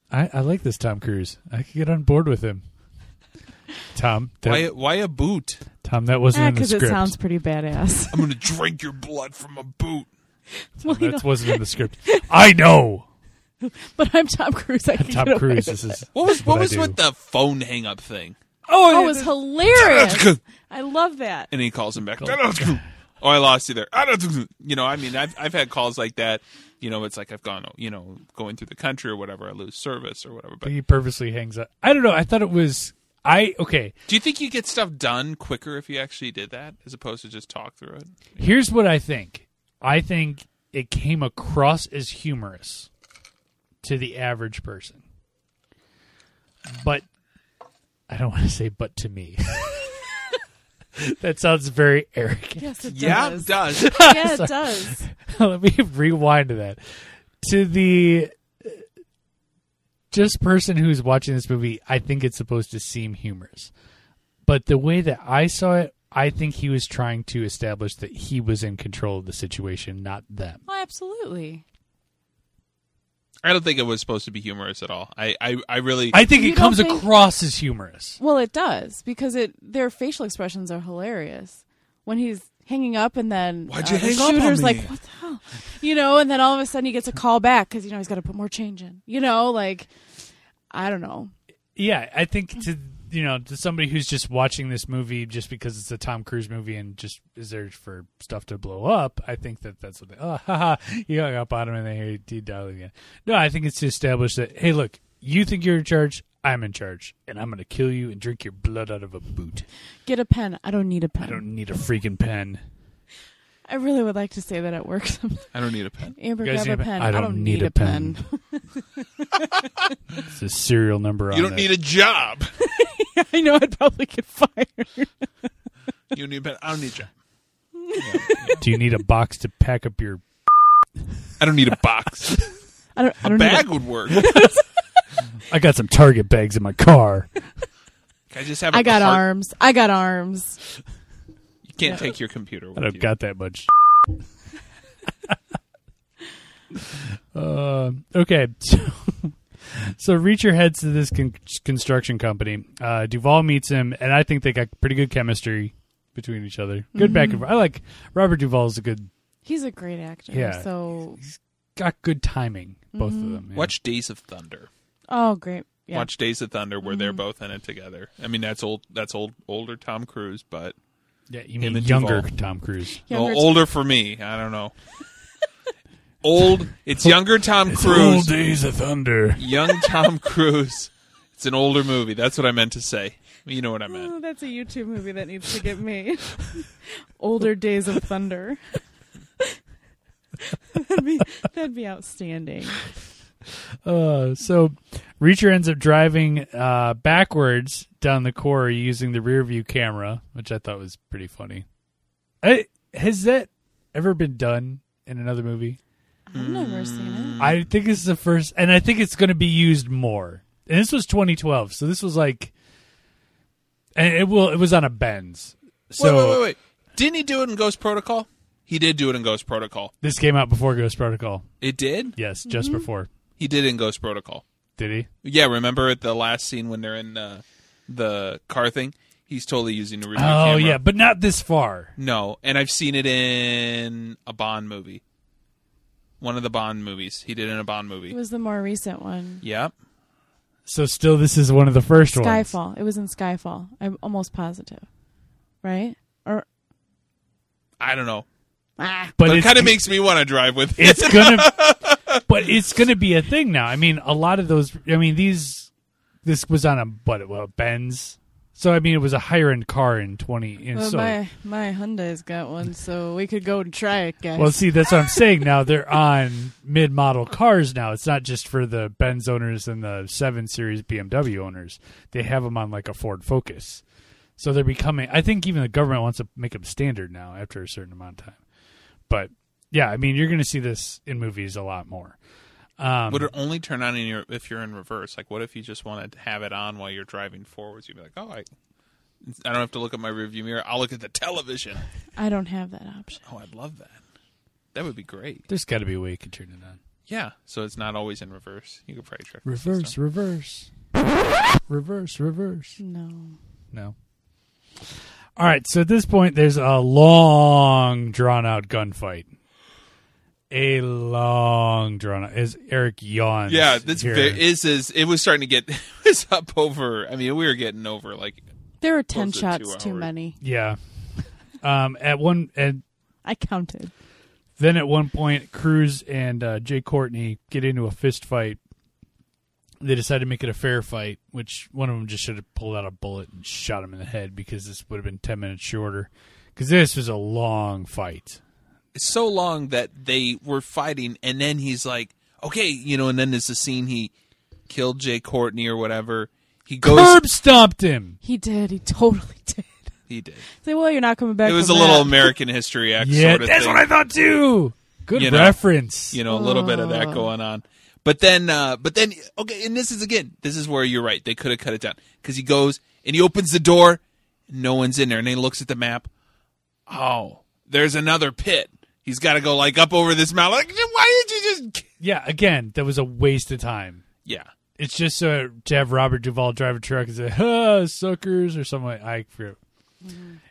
I, I like this Tom Cruise. I could get on board with him. Tom, that, Why? Why a boot? Tom, that wasn't in the because Ah, Eh, it script. sounds pretty badass. I'm gonna drink your blood from a boot. Well, you that know, wasn't in the script. I know. but I'm Tom Cruise. I can Tom get away Cruise. with This is What was? What, I was do. with the phone hang up thing? Oh, it was hilarious. I love that. and he calls him back. Oh, I lost you there. You know, I mean, I've I've had calls like that. You know, it's like I've gone, you know, going through the country or whatever. I lose service or whatever. But He purposely hangs up. I don't know. I thought it was. I okay. do you think you get stuff done quicker if you actually did that, as opposed to just talk through it? Here's what I think. I think it came across as humorous to the average person, but I don't want to say "but" to me. that sounds very arrogant. Yes, it Yeah, it does. does. yeah, it does. let me rewind to that to the uh, just person who's watching this movie i think it's supposed to seem humorous but the way that i saw it i think he was trying to establish that he was in control of the situation not them Well, absolutely. I don't think it was supposed to be humorous at all. I I, I really. i think You it comes don't think- across as humorous Well, it does because it their facial expressions are hilarious when he's hanging up and then Why'd uh, you the hang up on shooter's me? like what the hell you know and then all of a sudden he gets a call back because you know he's got to put more change in you know like I don't know yeah i think to you know to somebody who's just watching this movie just because it's a Tom Cruise movie and just is there for stuff to blow up, I think that that's what they. Oh, haha! You hung up on him and then he, he dialed again. No, I think it's to establish that hey, look, you think you're in charge. I'm in charge, and I'm going to kill you and drink your blood out of a boot. Get a pen. I don't need a pen. I don't need a freaking pen. I really would like to say that at work. sometime. I don't need a pen. Amber, You guys grab a need a pen. pen? I don't need a pen. It's a serial number. You don't need a job. I know I'd probably get fired. You don't need a pen. I don't need a job. a. Do you need a box to pack up your? I don't need a box. I don't. I a don't bag Need would work. I got some Target bags in my car. I just have. a, I I got arms. I got arms. You can't take your computer. With I don't you. got that much. uh, okay, so, so Reacher heads to this con- construction company. Uh, Duvall meets him, and I think they got pretty good chemistry between each other. Good Mm-hmm. back and forth. I like Robert Duvall's a good He's a great actor. Yeah. So got good timing. Both Mm-hmm. of them. yeah. Watch Days of Thunder. oh great. Yeah. Watch Days of Thunder where they're both in it together. I mean, that's old. That's old. Older Tom Cruise, but Yeah, you mean and younger Duvall. Tom Cruise. well, Younger- older for me. I don't know. old. It's younger Tom Old Cruise. days of thunder. Young Tom Cruise. It's an older movie. That's what I meant to say. You know what I meant. Oh, that's a YouTube movie that needs to get made. Older Days of Thunder. that'd be that'd be outstanding. Uh, so Reacher ends up driving uh, backwards down the quarry using the rear view camera, which I thought was pretty funny. I, has that ever been done in another movie? I've never seen it. I think this is the first, and I think it's going to be used more. And this was 2012, so this was like, and it will. It was on a Benz, so wait, wait, wait, wait. Didn't he do it in Ghost Protocol? He did do it in Ghost Protocol. this came out before Ghost Protocol. It did. Yes, just Mm-hmm. before. He did in Ghost Protocol. Did he? Yeah, remember at the last scene when they're in uh, the car thing? He's totally using the rear Oh view camera. yeah, but not this far. No, and I've seen it in a Bond movie. One of the Bond movies. He did it in a Bond It movie. was the more recent one. Yep. So still, this is one of the first ones. Skyfall. It was in Skyfall. I'm almost positive. Right? Or I don't know. ah, But, it it's- kind of makes me want to drive with it. it's gonna but it's gonna be a thing now i mean a lot of those i mean these this was on a what well benz so i mean it was a higher end car in 20 and well, so Oh, my my Hyundai's got one, so we could go and try it, guys. well see that's what i'm saying now they're on mid-model cars now it's not just for the benz owners and the 7 series bmw owners they have them on like a ford focus so they're becoming i think even the government wants to make them standard now after a certain amount of time but yeah i mean you're gonna see this in movies a lot more um, Would it only turn on in your if you're in reverse? Like, what if you just want to have it on while you're driving forwards? You'd be like, oh, I, I don't have to look at my rearview mirror. I'll look at the television. I don't have that option. Oh, I'd love that. That would be great. There's got to be a way you can turn it on. Yeah. So it's not always in reverse. You could probably try Reverse, reverse. Reverse, reverse. No. No. All right, so at this point, there's a long, drawn out gunfight. A long drawn out. As Eric yawns. Yeah, this here. ve- is is it was starting to get it was up over. I mean, we were getting over like There were ten Close to shots two too hours. many. yeah. Um, at one, and I counted. then at one point, Cruz and uh, Jay Courtney get into a fist fight. They decide to make it a fair fight, which one of them just should have pulled out a bullet and shot him in the head because this would have been 10 minutes shorter. Because this was a long fight. so long that they were fighting, and then he's like, okay, you know, and then there's the scene he killed Jay Courtney or whatever. He goes. Curb stomped him. He did. He totally did. He did. Say, well, you're not coming back. It was a from little that. American History X Yeah, sort of that's thing. what I thought too. Good You know, reference. you know, a little bit of that Oh. going on. But then, uh, but then, okay, and this is again, this is where you're right. They could have cut it down because he goes and he opens the door, no one's in there, and he looks at the map. Oh, there's another pit. He's got to go like up over this mountain. Like, why did you just? yeah, again, that was a waste of time. Yeah, It's just so to have Robert Duvall drive a truck and say, ah, suckers, or something like I forget.